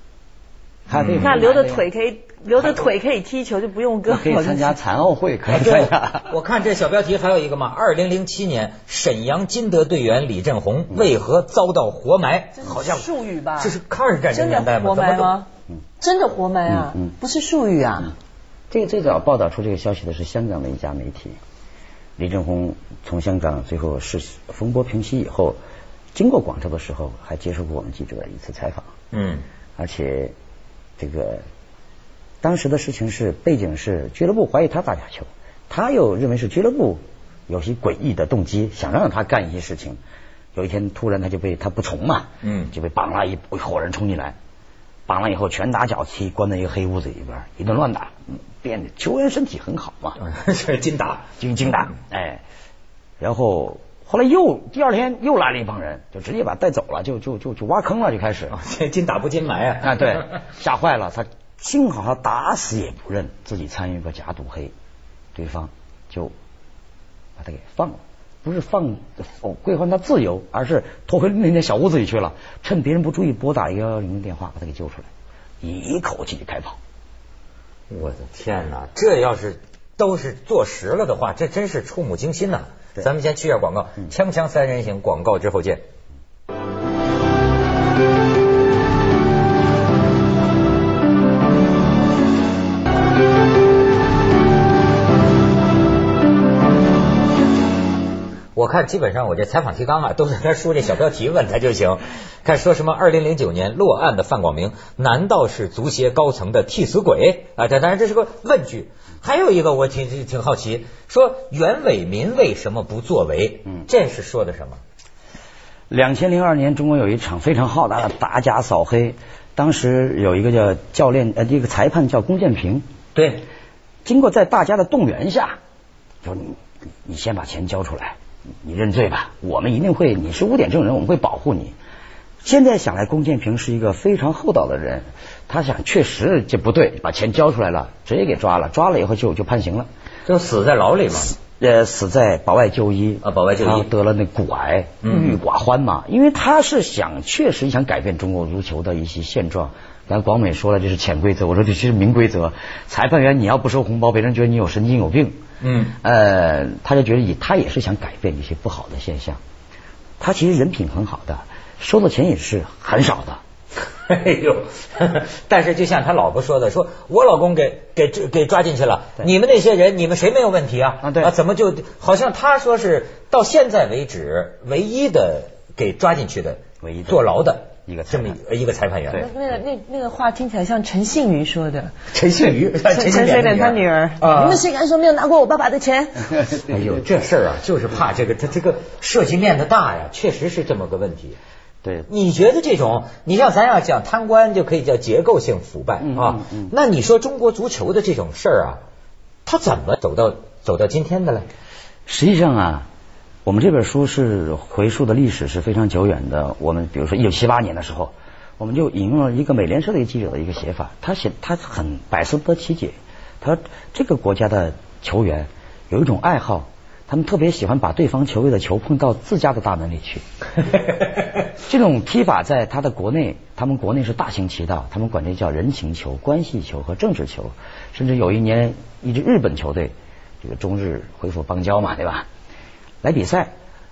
还可以、嗯那留着腿，可以留着腿可以踢球，就不用胳膊。啊可以参加残奥会，可以参加。 对，我看这小标题还有一个嘛，二零零七年沈阳金德队员李振嗯宏为何遭到活埋？这是好像术语吧这是抗日战争真年代的嘛，活怎么埋都嗯吗？真的活埋啊嗯嗯，不是术语啊。这个最早报道出这个消息的是香港的一家媒体。李正宏从香港最后是风波平息以后，经过广州的时候，还接受过我们记者一次采访。嗯 而且这个当时的事情是背景是俱乐部怀疑他打假球，他又认为是俱乐部有些诡异的动机，想让他干一些事情。有一天突然他就被他不从嘛，嗯就被绑了一一伙人冲进来，绑了以后拳打脚踢，关在一个黑屋子里边儿一顿乱打，嗯变得球员身体很好嘛，是金打，精精嗯打，哎，然后后来又第二天又来了一帮人，就直接把他带走了，就就就就挖坑了，就开始。啊这 金打不金埋 啊！啊，对，吓坏了，他幸好他打死也不认自己参与过假赌黑，对方就把他给放了，不是放哦归还他自由，而是拖回那间小屋子里去了，趁别人不注意拨打幺幺零的电话把他给救出来，一口气就开跑。 我的天哪，这要是都是坐实了的话，这真是触目惊心呐、对嗯咱们先去下广告，锵锵三人行广告之后见。我看基本上我这采访提纲啊，都是他说这小标题问他就行。看说什么？二零零九年落案的范广明，难道是足协高层的替死鬼啊？这当然这是个问句。还有一个我挺挺挺好奇，说袁伟民为什么不作为？嗯这是说的什么？两千零二年，中国有一场非常浩大的打假扫黑，当时有一个叫教练呃一个裁判叫龚建平，对，经过在大家的动员下，说你你先把钱交出来，你认罪吧，我们一定会，你是污点证人，我们会保护你。现在想来，龚建平是一个非常厚道的人，他想确实这不对，把钱交出来了，直接给抓了，抓了以后就就判刑了，就死在牢里嘛。呃，死在保外就医啊保外就医嗯他得了那骨癌，郁郁寡欢嘛，因为他是想确实想改变中国足球的一些现状。咱广美说了这是潜规则，我说这是明规则。裁判员你要不收红包，别人觉得你有神经有病。嗯呃，他就觉得也他也是想改变一些不好的现象。他其实人品很好的，收的钱也是很少的。 哎呦，但是就像他老婆说的，说我老公给给给抓进去了，对你们那些人，你们谁没有问题啊？啊对怎么就好像他说是到现在为止唯一的给抓进去的，唯一的坐牢的一个裁这判么一个裁判员，对那个那那个话听起来像陈信宇说的， 陈信宇，陈陈水扁他女儿，啊你们谁敢说没有拿过我爸爸的钱？ 哎呦，这事儿啊，就是怕这个他这个涉及面的大呀，确实是这么个问题。对，你觉得这种，你像咱要讲贪官，就可以叫结构性腐败嗯啊嗯嗯。那你说中国足球的这种事儿啊，他怎么走到走到今天的 嘞？实际上啊，我们这本书是回溯的历史是非常久远的。我们比如说一九七八年的时候，我们就引用了一个美联社的一个记者的一个写法，他写他很百思不得其解。他说这个国家的球员有一种爱好，他们特别喜欢把对方球队的球碰到自家的大门里去。这种踢法在他的国内，他们国内是大行其道，他们管这叫人情球、关系球和政治球，甚至有一年一支日本球队，这个中日恢复邦交嘛，对吧？来比赛，